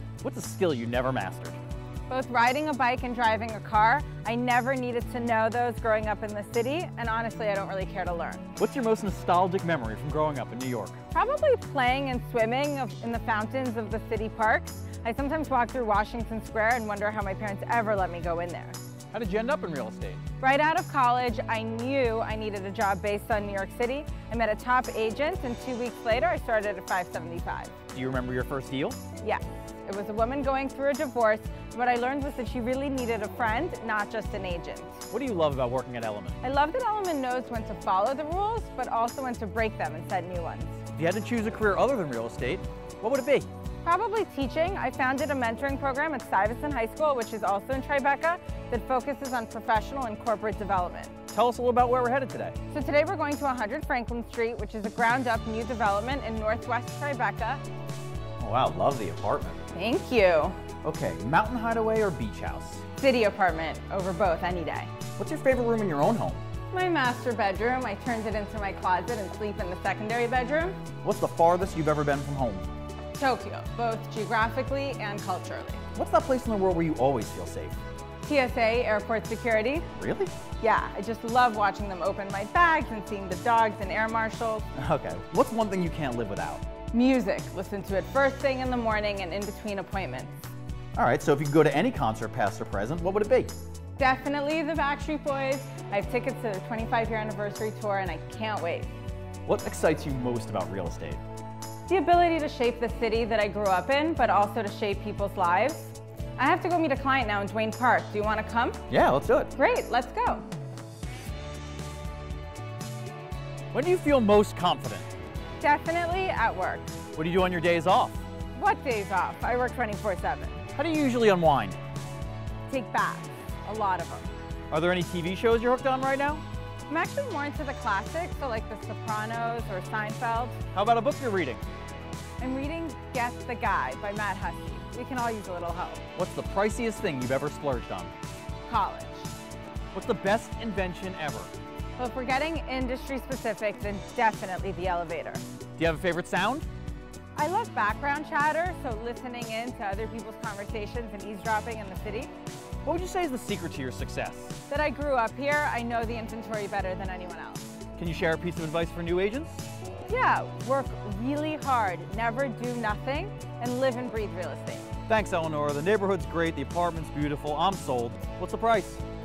What's a skill you never mastered? Both riding a bike and driving a car, I never needed to know those growing up in the city, and honestly, I don't really care to learn. What's your most nostalgic memory from growing up in New York? Probably playing and swimming in the fountains of the city parks. I sometimes walk through Washington Square and wonder how my parents ever let me go in there. How did you end up in real estate? Right out of college, I knew I needed a job based on New York City. I met a top agent, and two weeks later, I started at 575. Do you remember your first deal? Yes. It was a woman going through a divorce. What I learned was that she really needed a friend, not just an agent. What do you love about working at Elliman? I love that Elliman knows when to follow the rules, but also when to break them and set new ones. If you had to choose a career other than real estate, what would it be? Probably teaching. I founded a mentoring program at Stuyvesant High School, which is also in Tribeca, that focuses on professional and corporate development. Tell us a little about where we're headed today. So today we're going to 100 Franklin Street, which is a ground-up new development in Northwest Tribeca. Oh, wow, love the apartment. Thank you. Okay, mountain hideaway or beach house? City apartment, over both, any day. What's your favorite room in your own home? My master bedroom. I turned it into my closet and sleep in the secondary bedroom. What's the farthest you've ever been from home? Tokyo, both geographically and culturally. What's that place in the world where you always feel safe? TSA, airport security. Really? Yeah, I just love watching them open my bags and seeing the dogs and air marshals. Okay, what's one thing you can't live without? Music. Listen to it first thing in the morning and in between appointments. All right, so if you could go to any concert, past or present, what would it be? Definitely the Backstreet Boys. I have tickets to their 25 year anniversary tour and I can't wait. What excites you most about real estate? The ability to shape the city that I grew up in, but also to shape people's lives. I have to go meet a client now in Duane Park. Do you want to come? Yeah, let's do it. Great, let's go. When do you feel most confident? Definitely at work. What do you do on your days off? What days off? I work 24 7. How do you usually unwind? Take baths, a lot of them. Are there any TV shows you're hooked on right now? I'm actually more into the classics, so like The Sopranos or Seinfeld. How about a book you're reading? I'm reading Get the Guy by Matt Hussey. We can all use a little help. What's the priciest thing you've ever splurged on? College. What's the best invention ever? Well, if we're getting industry specific, then definitely the elevator. Do you have a favorite sound? I love background chatter, so listening in to other people's conversations and eavesdropping in the city. What would you say is the secret to your success? That I grew up here, I know the inventory better than anyone else. Can you share a piece of advice for new agents? Yeah, work really hard, never do nothing, and live and breathe real estate. Thanks, Eleanor. The neighborhood's great, the apartment's beautiful. I'm sold. What's the price?